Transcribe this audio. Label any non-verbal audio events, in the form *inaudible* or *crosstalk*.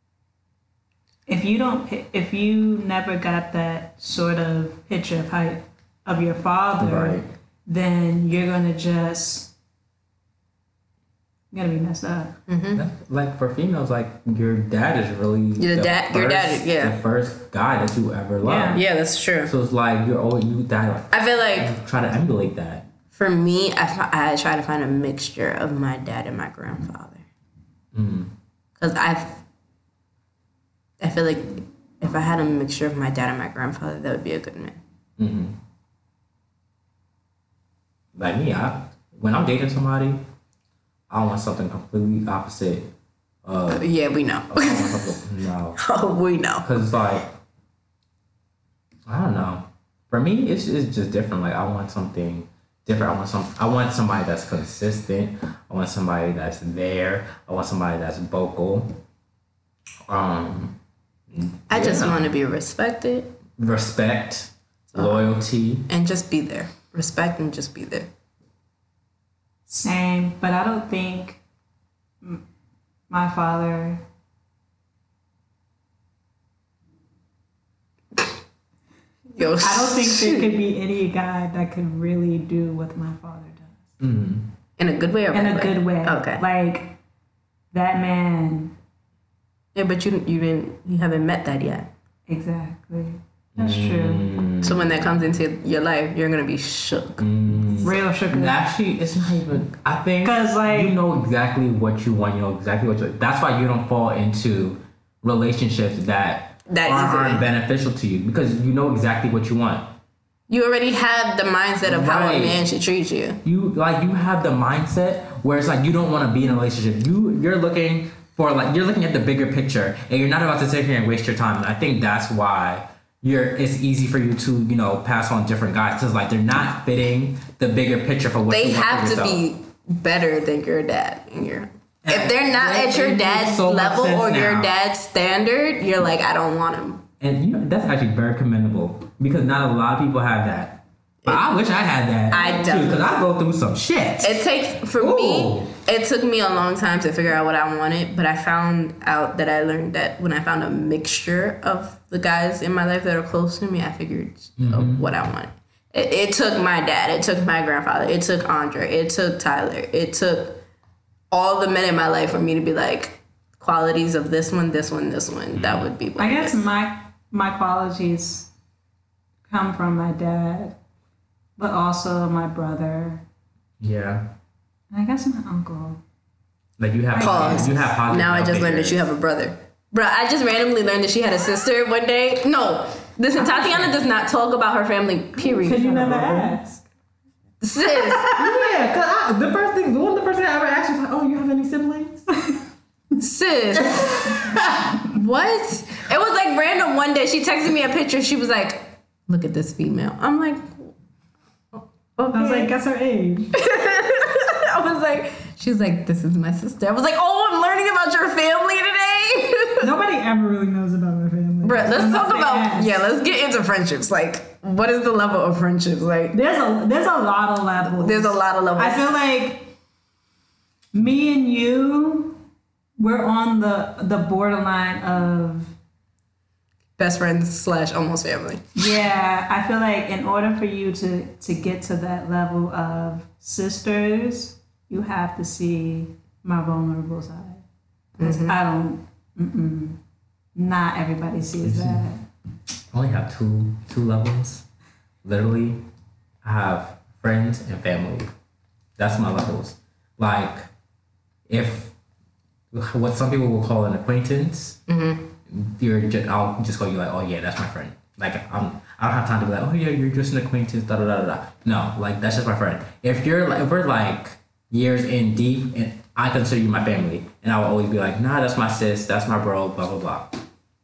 If you don't, if you never got that sort of picture of how of your father, Right. then you're gonna just you're gonna be messed up. Mm-hmm. That's- Like for females, like your dad is really Your the dad- your dad first- yeah. the first guy that you ever loved. Yeah, that's true. So it's like you're always you that I feel like try to emulate that. for me, I, I try to find a mixture of my dad and my grandfather. Mm-hmm. Because I, I feel like if I had a mixture of my dad and my grandfather, that would be a good man. Mm-hmm. Like me, I when I'm dating somebody, I want something completely opposite. Uh, Yeah, we know. I want something, no, *laughs* oh, we know. because it's like I don't know. For me, it's it's just different. Like I want something different. I want some. I want somebody that's consistent. I want somebody that's there. I want somebody that's vocal. Um, I just want to be respected respect, loyalty. and just be there. Respect and just be there. Same, but I don't think my father. Yo, I don't think there could be any guy that could really do what my father does Mm. in a good way or in a good way. Okay. like that man. Yeah, but you you didn't you haven't met that yet. Exactly. That's true. Mm. So when that comes into your life, you're gonna be shook. Mm. Real sugar. And actually, it's not even. I think because like- you know exactly what you want. You know exactly what you. That's why you don't fall into relationships that, That aren't easily. beneficial to you because you know exactly what you want. You already have the mindset of how a man should treat you. You like you have the mindset where it's like you don't want to be in a relationship. You you're looking for like you're looking at the bigger picture and you're not about to sit here and waste your time. And I think that's why you're it's easy for you to you know pass on different guys because like they're not fitting the bigger picture for what They you want for have to be better than your dad and your. If they're not at your dad's so level or your dad's standard, you're like, I don't want him. And you know, that's actually very commendable because not a lot of people have that. But I wish I had that. I too, definitely- because I go through some shit. It takes for Ooh. me. It took me a long time to figure out what I wanted, but I found out that I learned that when I found a mixture of the guys in my life that are close to me, I figured of mm-hmm. what I wanted. It, it took my dad. It took my grandfather. It took Andre. It took Tyler. It took all the men in my life for me to be like qualities of this one, this one, this one. That would be. What I guess is. my my qualities come from my dad, but also my brother. yeah. and I guess my uncle. Like you have Pause. you have positive Now I just learned that figures. you have a brother. Bruh, I just randomly learned that she had a sister one day. No, listen, Tatiana does not talk about her family, Period. Because you never asked. Sis, Yeah, cause I, the first thing, one of the first thing I ever asked was like, "Oh, you have any siblings?" sis. what? It was like random one day. She texted me a picture. She was like, look at this female. I'm like, okay. I was like, guess her age. *laughs* I was like, she's like, this is my sister. I was like, oh, I'm learning about your family today. *laughs* Nobody ever really knows about my family. Bruh, let's talk about ask. yeah, let's get into friendships. Like, what is the level of friendships? Like, There's a there's a lot of levels. there's a lot of levels. I feel like me and you, we're on the the borderline of best friends slash almost family. yeah. I feel like in order for you to to get to that level of sisters, you have to see my vulnerable side. 'Cause mm-hmm. I don't. Mm-mm, not everybody sees that. I only have two two levels. Literally, I have friends and family. That's my levels. Like, if what some people will call an acquaintance, mm-hmm. You're just, I'll just call you like, oh yeah, that's my friend. Like, I'm I don't have time to be like, oh yeah, you're just an acquaintance. Da da da da. No, like that's just my friend. If you're like, if we're like years in deep, and I consider you my family, and I will always be like, nah, that's my sis, that's my bro, blah blah blah.